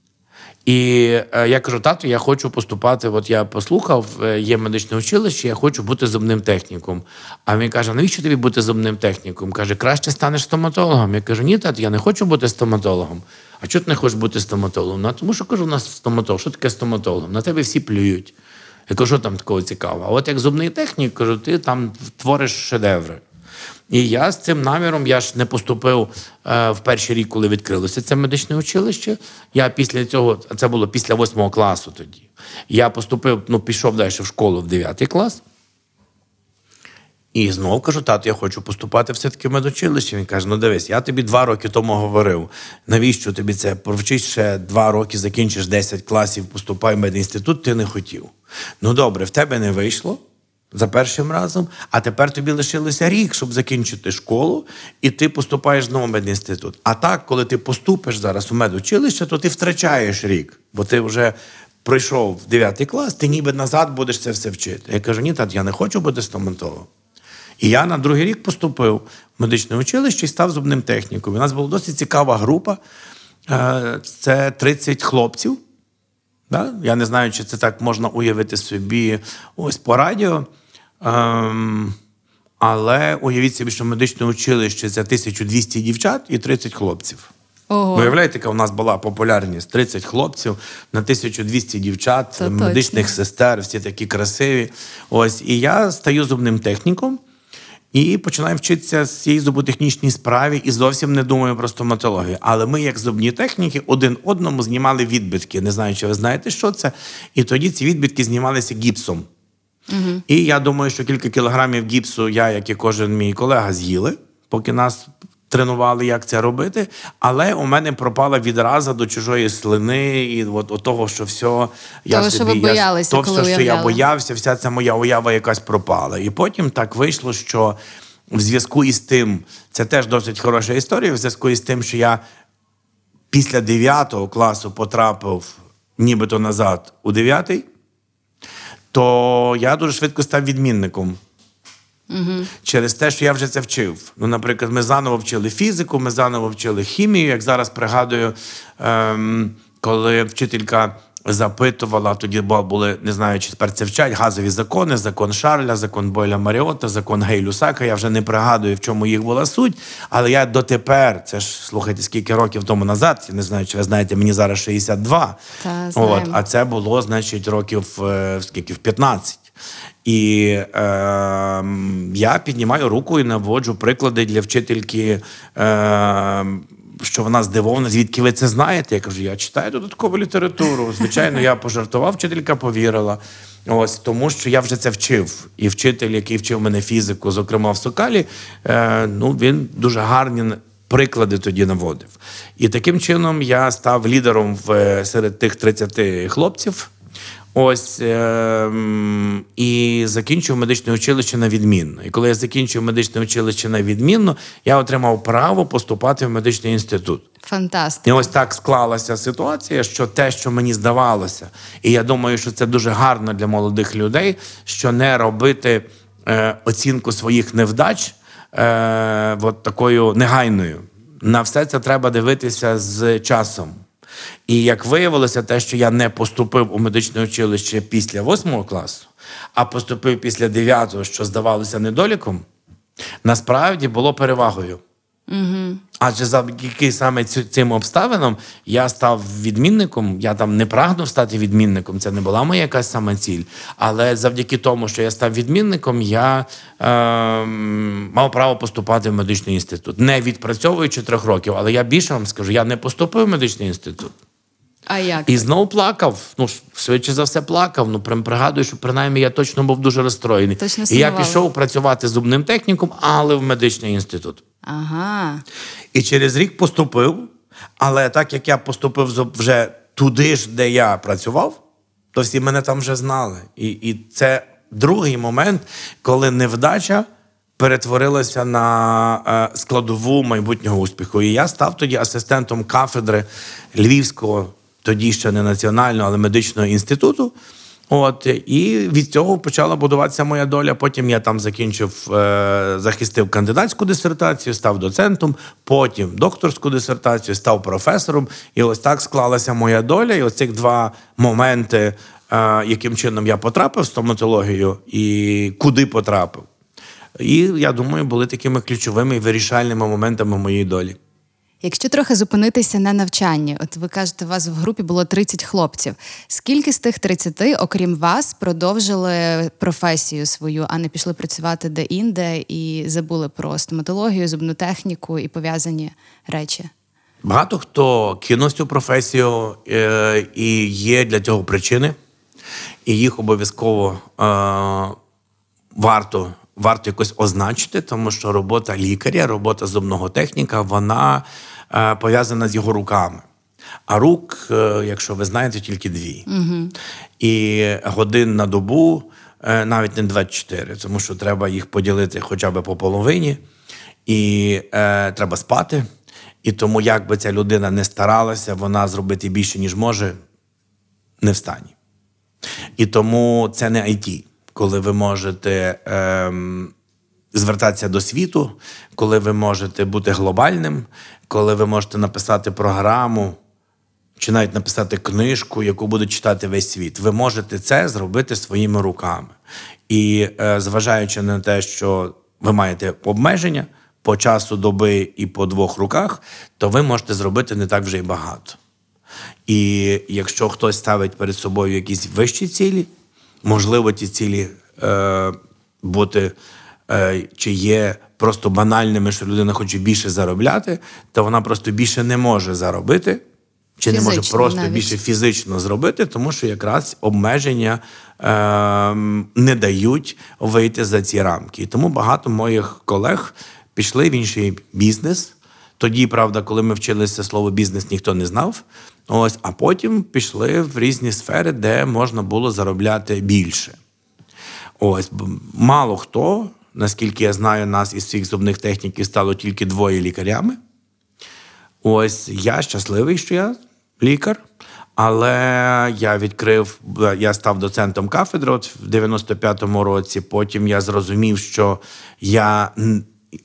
І е, я кажу, тату, я хочу поступати. От я послухав, е, є медичне училище, я хочу бути зубним техніком. А він каже: навіщо тобі бути зубним техніком? Каже, краще станеш стоматологом. Я кажу, ні, тат, я не хочу бути стоматологом. А чого ти не хочеш бути стоматологом? Ну, тому що кажу, у нас стоматолог. Що таке стоматолог? На тебе всі плюють. Я кажу, що там такого цікавого? А от як зубний технік, кажу, ти там твориш шедеври. І я з цим наміром я ж не поступив е, в перший рік, коли відкрилося це медичне училище. Я після цього, це було після восьмого класу тоді. Я поступив, ну, пішов далі в школу в 9 клас. І знову кажу, тато, я хочу поступати все-таки в медучилище. Він каже: ну дивись, я тобі два роки тому говорив. Навіщо тобі це? Провчись ще два роки, закінчиш 10 класів, поступай в медінститут, ти не хотів. Ну добре, в тебе не вийшло за першим разом, а тепер тобі лишилося рік, щоб закінчити школу, і ти поступаєш знову в медінститут. А так, коли ти поступиш зараз у медучилище, то ти втрачаєш рік, бо ти вже. Прийшов в 9 клас, ти ніби назад будеш це все вчити. Я кажу, ні, тат, я не хочу бути стоматологом. І я на другий рік поступив в медичне училище і став зубним техніком. У нас була досить цікава група. Е, Це 30 хлопців. Да? Я не знаю, чи це так можна уявити собі ось по радіо. Ем, але уявіть собі, що медичне училище це 1200 дівчат і 30 хлопців. Ого. Виявляєте, яка у нас була популярність? 30 хлопців на 1200 дівчат, Це медичних точно. сестер, всі такі красиві. Ось, і я стаю зубним техніком і починаю вчитися з цієї зуботехнічній справі і зовсім не думаю про стоматологію. Але ми, як зубні техніки, один одному знімали відбитки. Не знаю, чи ви знаєте, що це. І тоді ці відбитки знімалися гіпсом. І я думаю, що кілька кілограмів гіпсу я, як і кожен мій колега, з'їли, поки нас тренували, як це робити. Але у мене пропала відраза до чужої слини, і от, от того, що все я Того, що ви боялися, я, то коли все, що я боявся, вся ця моя уява якась пропала. І потім так вийшло, що в зв'язку із тим, це теж досить хороша історія, в зв'язку із тим, що я після 9 класу потрапив нібито назад у 9, то я дуже швидко став відмінником. Через те, що я вже це вчив. Ну, наприклад, ми заново вчили фізику, ми заново вчили хімію. Як зараз пригадую, ем, коли вчителька запитувала, тоді бу- були, не знаю, чи тепер це вчать, газові закони, закон Шарля, закон Бойля Маріота, закон Гей-Люсака. Я вже не пригадую, в чому їх була суть. Але я дотепер, це ж слухайте, скільки років тому назад, я не знаю, чи ви знаєте, мені зараз 62. Та, От, а це було, значить, років е, скільки в 15. І е, я піднімаю руку і наводжу приклади для вчительки, е, що вона здивована, звідки ви це знаєте. Я кажу, я читаю додаткову літературу. Звичайно, я пожартував, вчителька повірила. Ось тому, що я вже це вчив. І вчитель, який вчив мене фізику, зокрема в Сокалі, е, ну він дуже гарні приклади тоді наводив. І таким чином я став лідером в, е, серед тих 30 хлопців. Ось е, і закінчив медичне училище на відмінно. І коли я закінчив медичне училище на відмінно, я отримав право поступати в медичний інститут. І ось так склалася ситуація, що те, що мені здавалося, і я думаю, що це дуже гарно для молодих людей, що не робити е, оцінку своїх невдач е, от такою негайною. На все це треба дивитися з часом. І як виявилося, те, що я не поступив у медичне училище після восьмого класу, а поступив після дев'ятого, що здавалося недоліком, насправді було перевагою. Адже завдяки саме цим обставинам я став відмінником. Я там не прагнув стати відмінником. Це не була моя якась сама ціль. Але завдяки тому, що я став відмінником, я е, мав право поступати в медичний інститут, не відпрацьовуючи трьох років. Але я більше вам скажу, я не поступив в медичний інститут. А як? І знову плакав. Ну, швидше за все, плакав. Ну, прям пригадую, що принаймні я точно був дуже розстроєний. Точно і я пішов працювати зубним техніком, але в медичний інститут. Ага. І через рік поступив. Але так як я поступив вже туди ж, де я працював, то всі мене там вже знали. І, і це другий момент, коли невдача перетворилася на е, складову майбутнього успіху. І я став тоді асистентом кафедри Львівського, тоді ще не національного, але медичного інституту. От і від цього почала будуватися моя доля. Потім я там закінчив, е, захистив кандидатську дисертацію, став доцентом, потім докторську дисертацію, став професором. І ось так склалася моя доля. І ось цих два моменти, е, яким чином я потрапив в стоматологію і куди потрапив. І я думаю, були такими ключовими і вирішальними моментами моєї долі. Якщо трохи зупинитися на навчанні, от ви кажете, у вас в групі було 30 хлопців. Скільки з тих 30, окрім вас, продовжили професію свою, а не пішли працювати де-інде і забули про стоматологію, зубну техніку і пов'язані речі? Багато хто кинув цю професію е, і є для цього причини, і їх обов'язково е, варто варто якось означити, тому що робота лікаря, робота зубного техніка, вона е, пов'язана з його руками. А рук, е, якщо ви знаєте, тільки дві. Угу. І годин на добу е, навіть не 24, тому що треба їх поділити хоча б по половині, і е, треба спати. І тому, як би ця людина не старалася, вона зробити більше, ніж може, не встані. І тому це не IT коли ви можете ем, звертатися до світу, коли ви можете бути глобальним, коли ви можете написати програму. Чи навіть написати книжку, яку буде читати весь світ. Ви можете це зробити своїми руками. І е, зважаючи на те, що ви маєте обмеження по часу доби і по двох руках, то ви можете зробити не так вже й багато. І якщо хтось ставить перед собою якісь вищі цілі, можливо, ті цілі е, бути е, чи є просто банальними, що людина хоче більше заробляти, то вона просто більше не може заробити. Чи фізично, не може просто навіть. більше фізично зробити, тому що якраз обмеження е, не дають вийти за ці рамки. І тому багато моїх колег пішли в інший бізнес. Тоді, правда, коли ми вчилися слово бізнес, ніхто не знав. Ось, а потім пішли в різні сфери, де можна було заробляти більше. Ось мало хто, наскільки я знаю, нас із цих зубних техніків стало тільки двоє лікарями. Ось я щасливий, що я лікар. Але я відкрив, я став доцентом кафедри от в 95-му році. Потім я зрозумів, що я